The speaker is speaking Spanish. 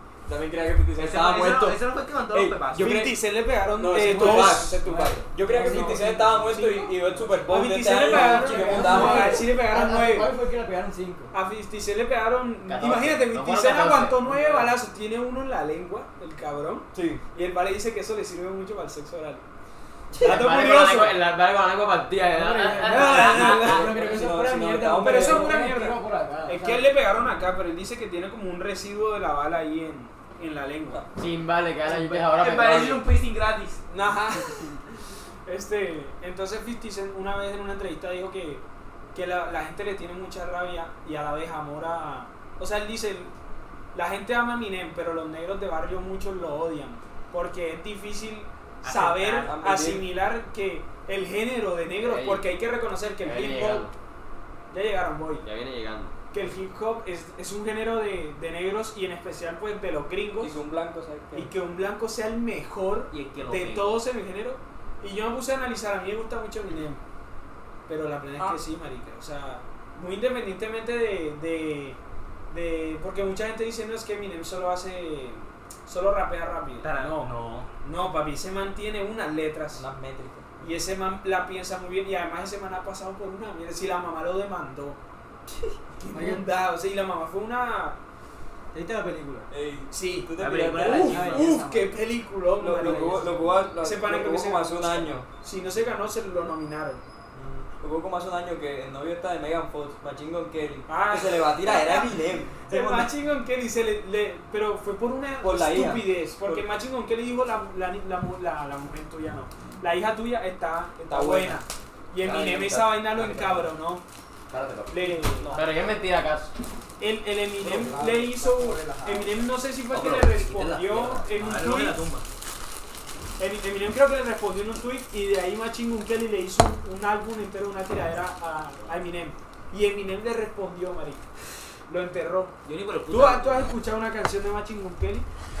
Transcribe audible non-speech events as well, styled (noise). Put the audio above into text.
También creía que 50 Cent Ese, estaba ese no- muerto. ese no fue el que mandó Ey, los pepas. yo- 50 Cent le pegaron No, ese eh, es Tupac, dos. ese es Tupac. Yo creía que 50 Cent estaba muerto y, y el Super A Bowl de 50 este Cent le año, pegaron. Chico no, Mondamo. a (laughs) él sí le pegaron ¿Cuál nueve. fue que le pegaron 5? A 50 Cent le pegaron. 14. Imagínate, No 50 fueron Cent 14. aguantó nueve balazos. Tiene uno en la lengua, el cabrón. Sí. Y el vale dice que eso le sirve mucho para el sexo oral. el Dato barrio con la curioso. lengua- el barrio con la lengua partida, ¿verdad? Yo creo que Si eso Ah, no- es pura si no mierda. estamos Pero eso es porque pura no mierda. tiro por acá, Es o que a sea, él le pegaron acá, pero él dice que tiene como un residuo de la bala ahí en, en la lengua. Chimba, le cae la lluvia ahora. Me parece un piercing gratis. Ajá. (laughs) Este, entonces 50 Cent una vez en una entrevista dijo que, que la, la gente le tiene mucha rabia y a la vez amor a... O sea, él dice, la gente ama a Minem, pero los negros de barrio muchos lo odian. Porque es difícil saber, Aceptar, también. asimilar que el género de negros, Ey. porque hay que reconocer que Ya el viene hip hop... llegando. Ya llegaron, voy. Ya viene llegando. Que el hip hop es, es un género de, de negros y en especial pues de los gringos. Y son blancos, ¿sabes Y qué? que un blanco sea el mejor Y el que lo de tenga. todos en el género. Y yo me puse a analizar, a mí me gusta mucho Eminem. Pero la plena es Ah. que sí, marica. O sea, muy independientemente de, de, de- Porque mucha gente dice, no, es que Eminem solo hace... Solo rapea rápido. No, no, no. no, papi, ese man tiene unas letras. Unas métricas. Y ese man la piensa muy bien. Y además ese man ha pasado por una mierda. Si la mamá (laughs) lo demandó. Qué bondad. O sea, y la mamá fue una... ¿Te viste la película? Ey, Sí. tú te La piraste- película de la Uf, chica. Ay, Uf, esa qué película. Lo, lo, que hubo- lo que hubo- lo- Ese pana lo creo que que hubo se- como hace un año. Si no se ganó, se lo nominaron. Lo que hubo como hace un año que el novio está de Megan Fox, Machine Gun Kelly. Ah. que se le va a (laughs) tirar, era Eminem. Se El mandó- Machine Gun Kelly se le, le- Pero fue por una Por la hija. estupidez. Porque el Machine Gun Kelly dijo: la, la, ni- la, mu- la, la mujer tuya no. La hija tuya está, está Está buena. buena. Y el Ay, Eminem está- esa vaina lo está- encabronó. Párate, papi. Le, Pero qué mentira, acaso. el, el Eminem le hizo. Eminem no sé si fue que le respondió en un A ver, lo de la tweet. tumba. Eminem creo que le respondió en un tweet. Y de ahí Machine Gun Kelly le hizo un, un álbum entero, una tiradera a, a Eminem. Y Eminem le respondió, marica. Lo enterró. Yo ni por el puto. ¿Tú, has- tú has escuchado una canción de Machine Gun Kelly?